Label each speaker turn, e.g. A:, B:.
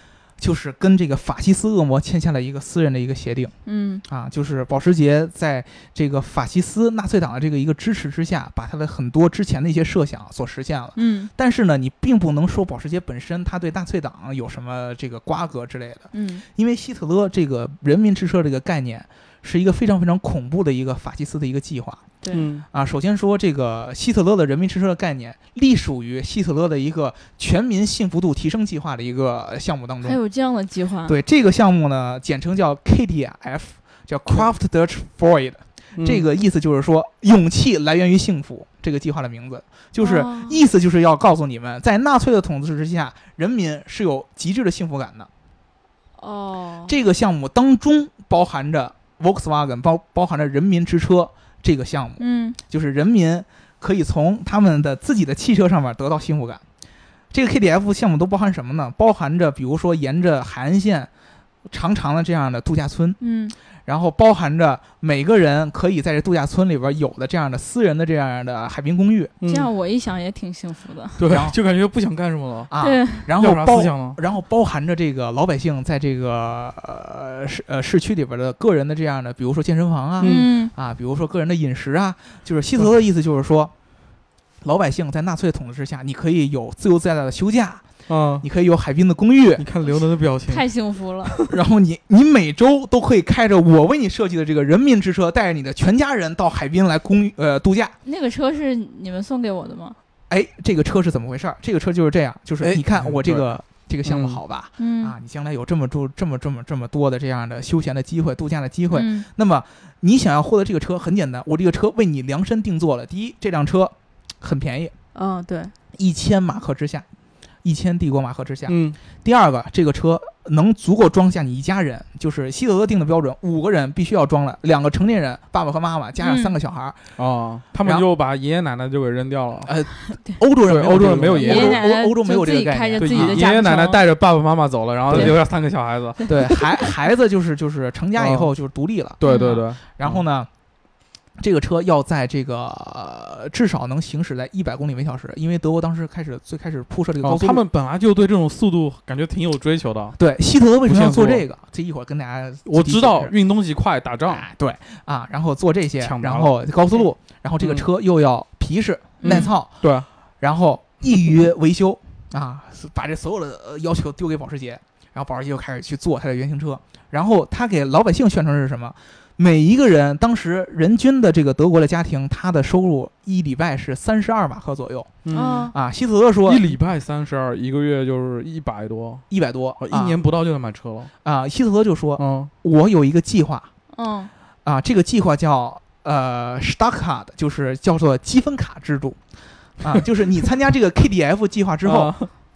A: 就是跟这个法西斯恶魔签下了一个私人的一个协定
B: 嗯
A: 啊，就是保时捷在这个法西斯纳粹党的这个一个支持之下，把他的很多之前的一些设想所实现了。
B: 嗯
A: 但是呢，你并不能说保时捷本身它对纳粹党有什么这个瓜葛之类的，
B: 嗯
A: 因为希特勒这个人民之车这个概念是一个非常非常恐怖的一个法西斯的一个计划。
B: 对
C: 嗯，
A: 啊，首先说这个希特勒的人民之车的概念，隶属于希特勒的一个全民幸福度提升计划的一个项目当
B: 还
A: 中。
B: 有这样的计划。
A: 嗯对这个项目呢，简称叫 KDF，叫 Kraft Dutch Freud，、
C: 嗯
A: 这个意思就是说勇气来源于幸福。这个计划的名字就是、
B: 哦
A: 意思就是要告诉你们，在纳粹的统治之下，人民是有极致的幸福感的。
B: 哦，
A: 这个项目当中包含着 Volkswagen，包包含着人民之车这个项目。
B: 嗯
A: 就是人民可以从他们的自己的汽车上面得到幸福感。这个 KDF 项目都包含什么呢？包含着比如说沿着海岸线长长的这样的度假村，
B: 嗯
A: 然后包含着每个人可以在这度假村里边有的这样的私人的这样的海滨公寓
B: 这
C: 嗯
B: 样我一想也挺幸福的。
C: 对
A: 然后，
C: 就感觉不想干什么了，
A: 啊，
B: 对，
A: 然
C: 要
A: 后
C: 啥
A: 包
C: 思想呢？
A: 然后包含着这个老百姓在这个呃市呃市区里边的个人的这样的，比如说健身房啊，
B: 嗯
A: 啊，比如说个人的饮食啊，就是希特勒的意思就是说，老百姓在纳粹的统治之下，你可以有自由自在的休假，
C: 啊，
A: 你可以有海滨的公寓，
C: 你看刘能的表情，
B: 太幸福了。
A: 然后你你每周都可以开着我为你设计的这个人民之车，带着你的全家人到海滨来公寓呃度假。
B: 那个车是你们送给我的吗？
A: 哎，这个车是怎么回事儿？这个车就是这样，就是
C: 哎
A: 你看我这
C: 对
A: 个这个项目
C: 嗯
A: 好吧？
B: 嗯
A: 啊，你将来有这么多、这么、这么、这么多的这样的休闲的机会、度假的机会，
B: 嗯
A: 那么你想要获得这个车很简单，我这个车为你量身定做了。第一，这辆车很便宜，
B: 哦对，
A: 一千马赫之下，一千帝国马赫之下。
C: 嗯，
A: 第二个，这个车能足够装下你一家人，就是希特勒定的标准，五个人必须要装了，两个成年人，爸爸和妈妈加上
B: 嗯
A: 三个小孩儿。
C: 哦，他们
A: 然后
C: 就把爷爷奶奶就给扔掉了。
A: 呃，欧洲人
C: 对
A: 没有
C: 欧洲
A: 这
C: 人
A: 个
C: 没有
A: 概
C: 爷
B: 爷
C: 爷
B: 爷
A: 念欧
B: 奶
A: 洲
B: 奶
A: 欧欧洲没有
B: 就自
A: 这个
B: 己
A: 概
B: 开着
A: 念。
B: 自
C: 对，
B: 己的
C: 爷
B: 家
C: 爷奶奶
B: 庭
C: 带着爸爸妈妈走了，然后
B: 对
C: 留下三个小孩子。哦
A: 对孩孩子就是就是成家以后就是独立了，
C: 对
B: 对
C: 对，
A: 然后呢，这个车要在这个、呃至少能行驶在一百公里每小时，因为德国当时开始最开始铺设这个高
C: 哦，
A: 速路。
C: 他们本来就对这种速度感觉挺有追求的。啊
A: 对希特勒为什么要做
C: 不限速
A: 这个？这一会儿跟大家
C: 我知道
A: 解释
C: 运东西快，打仗
A: 哎对啊，然后做这些
C: 抢，答
A: 然
C: 了
A: 后高速路，然后这个
C: 嗯
A: 车又要皮实
B: 嗯
A: 耐操，
C: 对，
A: 然后易于维修啊，把这所有的呃要求丢给保时捷，然后保时捷又开始去做它的原型车，然后他给老百姓宣传是什么？每一个人当时人均的这个德国的家庭，他的收入一礼拜是三十二马克左右
B: 啊，
A: 啊。希特勒说
C: 嗯一礼拜三十二，一个月就是一百多，
A: 一百多，
C: 哦，一
A: 啊
C: 年不到就能买车了。
A: 啊。希特勒就说，
C: 嗯，
A: 我有一个计划
B: 嗯
A: 啊，这个计划叫呃 Stuckart，就是叫做积分卡制度啊，就是你参加这个 KDF 计划之
C: 嗯
A: 后，